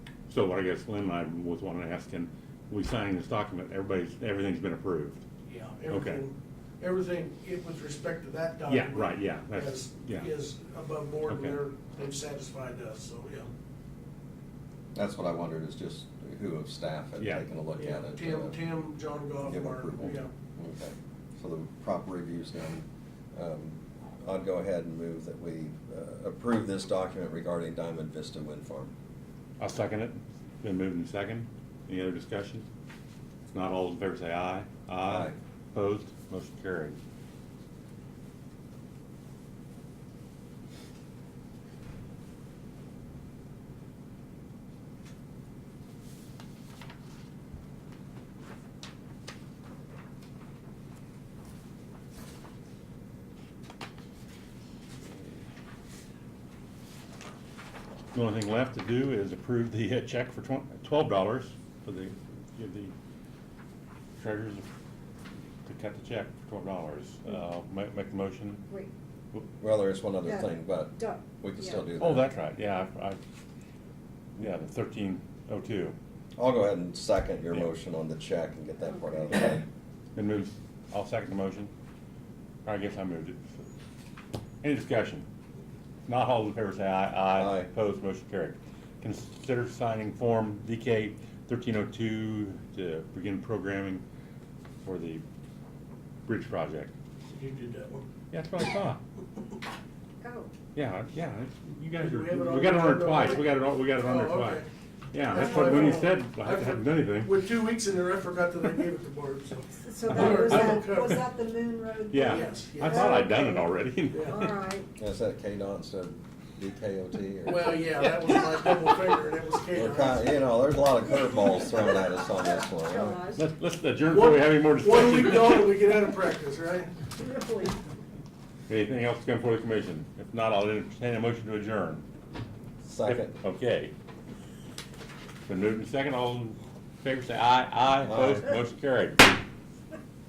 So what I guess Lynn and I was wanting to ask him, we signing this document, everybody's, everything's been approved. Yeah, Okay. everything, everything it with respect to that Yeah, document. right, yeah, that's, Is, yeah. is above board and Okay. they're, they've satisfied us, so, yeah. That's what I wondered, is just who of staff had Yeah. taken a look at it. Tim, uh, Tim, John Goff, Give Mark, approval. yeah. Okay, so the proper review's done. Um, I'd go ahead and move that we uh, approve this document regarding Diamond Vista Wind Farm. I'll second it. Been moved and second. Any other discussion? If not, all those in favor say aye. Aye. Opposed? Motion carried. The only thing left to do is approve the uh, check for twen- twelve dollars for the, give the treasurers to cut the check for twelve dollars. Uh, make, make the motion. Wait. Well, there is one other Yeah. thing, but Done. we can still Yeah. do that. Oh, that's right, yeah, I, I- yeah, the thirteen oh two. I'll go ahead and second your Yeah. motion on the check and get that part out of the way. Then moves, I'll second the motion. I guess I moved it. Any discussion? Not all in favor say aye. Aye. Opposed, motion carried. Consider signing Form DK thirteen oh two to begin programming for the bridge project. You did that one. Yeah, that's what I thought. Oh, Yeah, yeah, you guys are, We have it on we got it on there the- twice, we got it on, we got it on there Oh, twice. okay. Yeah, That's that's what, what I when you thought. said, I I haven't for- done anything. With two weeks in there, I forgot that I gave it to Barb, so. so I that was thought- that, was that the Moon Road? Yeah, Yes, I yes. thought I'd done it already. Yeah. All right, Is that KDOT instead of DKOT? or- Well, yeah, that was my double finger and it was We're Kate. kind- You know, there's a lot of curveballs thrown at us on this one. huh? gosh, Let's, let's adjourn before we have any more One week gone and discussion. we get out of practice, right? really. Anything else to come before the commission? If not, I'll entertain a motion to adjourn. Second. Okay. Been moved and second, all in favor say aye, aye, opposed, Aye. motion carried.